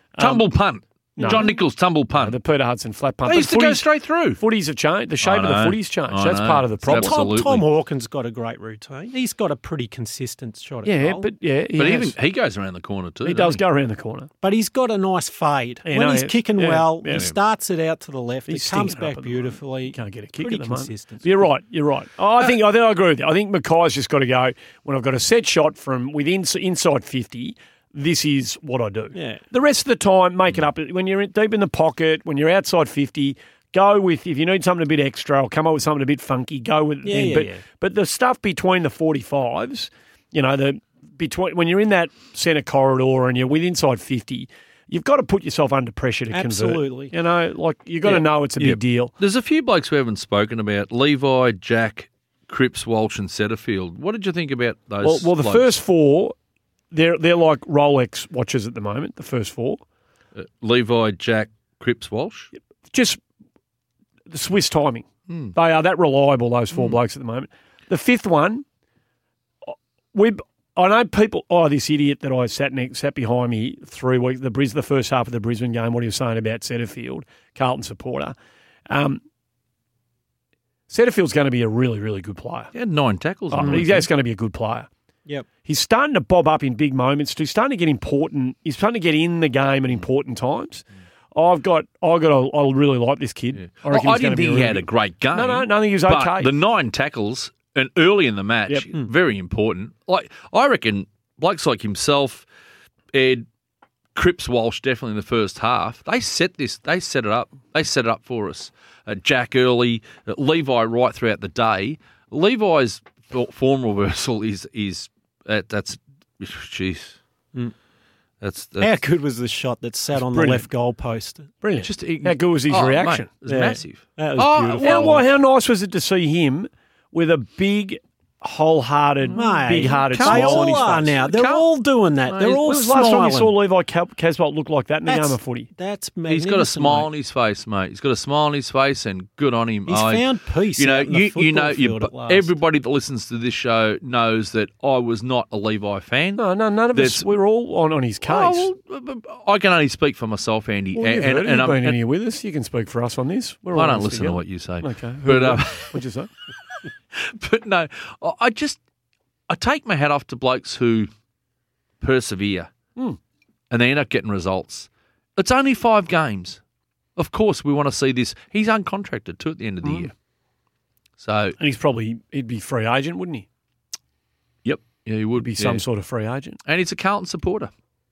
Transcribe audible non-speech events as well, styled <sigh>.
uh, Tumble punt. John Nichols tumble punt. the Peter Hudson flat pump. But they used to go footies- straight through. Footies have changed. The shape of know. the footies changed. I That's know. part of the It's problem. absolute- Tom, absolutely. Tom Hawkins got a great routine. He's got a pretty consistent shot at Yeah, goal. but yeah, he, But has- even he goes around the corner too. he doesn't does go around the corner. but he's got a nice fade. Yeah, when no, he's yeah, kicking yeah, well, yeah. he starts it out to the left. He's it comes stinking up back at the moment. beautifully. He can't get a kick pretty at the moment. consistent. You're right. You're right. Oh, I think I think I agree with you. I think Mackay's just got to go. When I've got a set shot from within inside fifty, this is what I do. Yeah. The rest of the time, make it up. When you're in- deep in the pocket, when you're outside fifty, go with if you need something a bit extra or come up with something a bit funky. Go with it. Yeah, then. yeah, but yeah. but the stuff between the forty fives, you know, the between when you're in that centre corridor and you're with inside fifty. You've got to put yourself under pressure to Absolutely. convert. You know, like you've got to know it's a big deal. There's a few blokes we haven't spoken about: Levi, Jack, Cripps, Walsh, and Setterfield. What did you think about those? Well, well, the blokes? first four, they're they're like Rolex watches at the moment. The first four, Levi, Jack, Cripps, Walsh. just the Swiss timing. They are that reliable. Those four blokes at the moment. The fifth one, uh, we. I know people. Oh, this idiot that I sat next, sat behind me three weeks. The Bris, the first half of the Brisbane game. What he was saying about Setterfield, Carlton supporter. Um, Setterfield's going to be a really, really good player. He had nine tackles. Oh, on the he's weekend. just going to be a good player. Yep. He's starting to bob up in big moments. Too. He's starting to get important. He's starting to get in the game at important times. I've got, I got, a, I really like this kid. I, reckon I, he's gonna didn't be think he really had a good. great game. No, no, no, I think he was but okay. The nine tackles and early in the match, Yep. Hmm. very important. Like I reckon, blokes like himself, Ed, Cripps, Walsh, definitely in the first half. They set this. They set it up. They set it up for us. Uh, Jack early, uh, Levi right throughout the day. Levi's for- form reversal is is uh, that's jeez. Hmm. That's, that's How good was the shot that sat on brilliant. the left goalpost? Brilliant. just how good was his oh, mate, reaction? it was Yeah. massive. That was Oh, beautiful. How, why, how nice was it to see him with a big, wholehearted, Mate, big-hearted they smile on all his are face? now. They're Can't- all doing that. They're all When was the last time you smiling. saw Levi Cal- Casbolt look like that in a game of footy? That's He's got a magnificent, smile on mate. his face, mate. He's got a smile on his face, and good on him. He's I- found peace. you know, out in the you, you know, football you, field at last. everybody that listens to this show knows that I was not a Levi fan. Oh, No, no, none of us. That's- We're all on, on his case. Oh, well, I can only speak for myself, Andy. Well, you've heard it. You've been in here with us. You can speak for us on this. We're all I on don't this listen together. to what you say. Okay. But, uh, What'd you say? <laughs> but no, I- I just I take my hat off to blokes who persevere Hmm. and they end up getting results. It's only five games. Of course, we want to see this. He's uncontracted too at the end of Hmm. the year. So, And he's probably he'd be free agent, wouldn't he? yep, yeah, he would Be yeah. some sort of free agent. and he's a Carlton supporter.